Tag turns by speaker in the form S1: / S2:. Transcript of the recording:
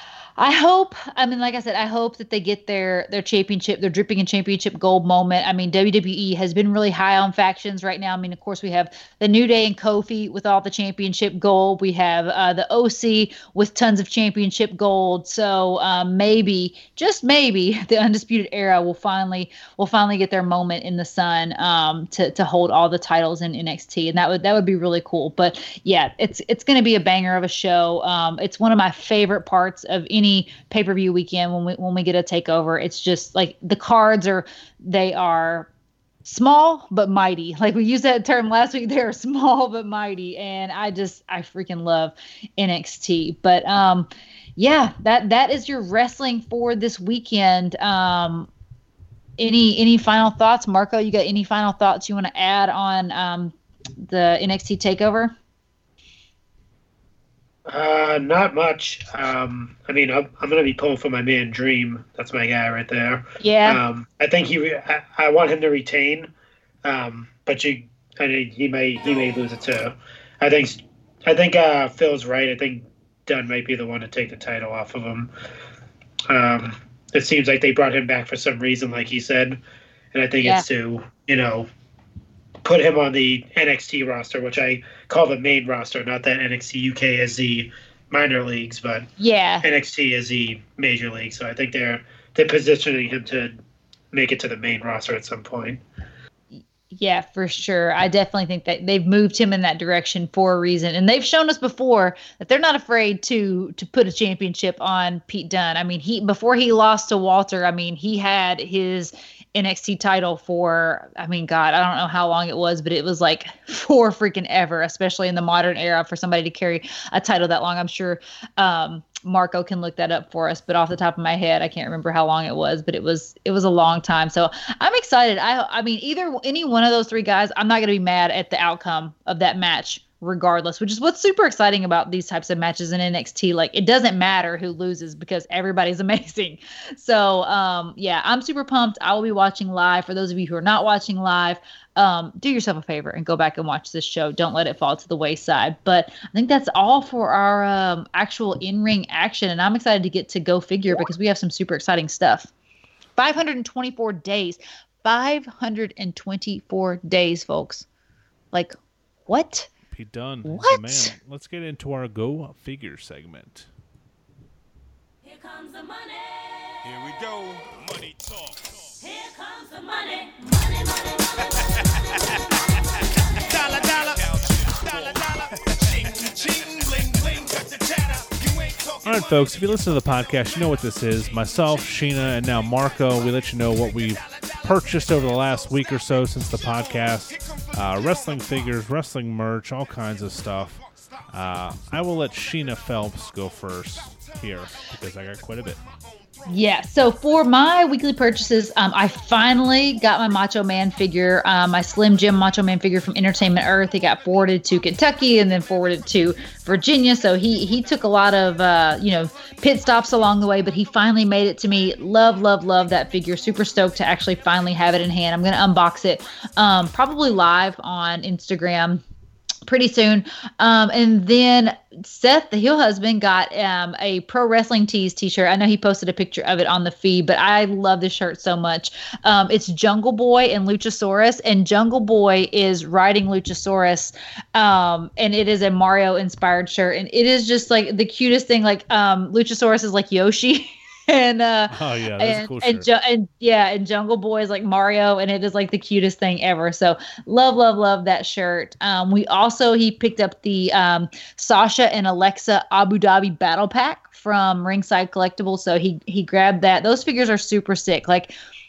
S1: I hope. I mean, like I said, I hope that they get their their championship, their dripping in championship gold moment. I mean, WWE has been really high on factions right now. I mean, of course, we have the New Day and Kofi with all the championship gold. We have uh, the OC with tons of championship gold. So um, maybe, just maybe, the Undisputed Era will finally will finally get their moment in the sun um, to to hold all the titles in NXT, and that would that would be really cool. But yeah, it's it's going to be a banger of a show. Um, it's one of my favorite parts of any pay per view weekend when we when we get a takeover. It's just like the cards are they are small but mighty. Like we used that term last week. They're small but mighty, and I just I freaking love NXT. But um, yeah, that that is your wrestling for this weekend. Um, any any final thoughts, Marco? You got any final thoughts you want to add on um, the NXT takeover?
S2: Uh, not much. Um, I mean, I'm, I'm gonna be pulling for my man Dream. That's my guy right there.
S1: Yeah,
S2: Um, I think he. Re- I, I want him to retain. Um, but you, I mean, he may he may lose it too. I think. I think uh, Phil's right. I think Dunne might be the one to take the title off of him. Um, it seems like they brought him back for some reason, like he said, and I think it's to you know put him on the NXT roster, which I call the main roster, not that NXT UK as the minor leagues, but
S1: yeah,
S2: NXT is the major league. So I think they're they're positioning him to make it to the main roster at some point.
S1: yeah, for sure. I definitely think that they've moved him in that direction for a reason, and they've shown us before that they're not afraid to to put a championship on Pete Dunne. I mean, he before he lost to Walter, I mean, he had his NXT title for I mean god I don't know how long it was but it was like for freaking ever especially in the modern era for somebody to carry a title that long. I'm sure um Marco can look that up for us but off the top of my head I can't remember how long it was but it was it was a long time. So I'm excited. I I mean either any one of those three guys I'm not to be mad at the outcome of that match regardless, which is what's super exciting about these types of matches in NXT. Like it doesn't matter who loses because everybody's amazing. So um, yeah, I'm super pumped. I will be watching live. For those of you who are not watching live, um, do yourself a favor and go back and watch this show. Don't let it fall to the wayside. But I think that's all for our um, actual in-ring action, and I'm excited to get to go figure because we have some super exciting stuff. 524 days. 524 days, folks. Like, what?
S3: Pete Dunne is the
S1: What?
S3: man. Let's get into our go figure segment.
S4: Here comes the money.
S5: Here we go. Money talk.
S4: Here comes the money. Money, money, money.
S5: Dollar,
S3: All right, folks, if you listen to the podcast, you know what this is. Myself, Sheena, and now Marco, we let you know what we've purchased over the last week or so since the podcast uh, wrestling figures, wrestling merch, all kinds of stuff. Uh, I will let Sheena Phelps go first here because I got quite a bit.
S1: Yeah. So for my weekly purchases, um, I finally got my Macho Man figure, um, my Slim Jim Macho Man figure from Entertainment Earth. He got forwarded to Kentucky and then forwarded to Virginia. So he he took a lot of uh, you know pit stops along the way, but he finally made it to me. Love, love, love that figure. Super stoked to actually finally have it in hand. I'm gonna unbox it, um, probably live on Instagram pretty soon. Um, and then Seth, the heel husband, got um, a pro wrestling tees t-shirt. I know he posted a picture of it on the feed, but I love this shirt so much. Um, it's Jungle Boy and Luchasaurus, and Jungle Boy is riding Luchasaurus, um, and it is a Mario inspired shirt, and it is just like the cutest thing. Like um, Luchasaurus is like Yoshi. And uh,
S3: Oh yeah,
S1: and
S3: cool
S1: and. Ju- and yeah, and Jungle Boy is like Mario, and it is like the cutest thing ever. So love, love, love that shirt. Um, we also he picked up the um, Sasha and Alexa Abu Dhabi Battle Pack from Ringside Collectibles. So he he grabbed that. Those figures are super sick. Like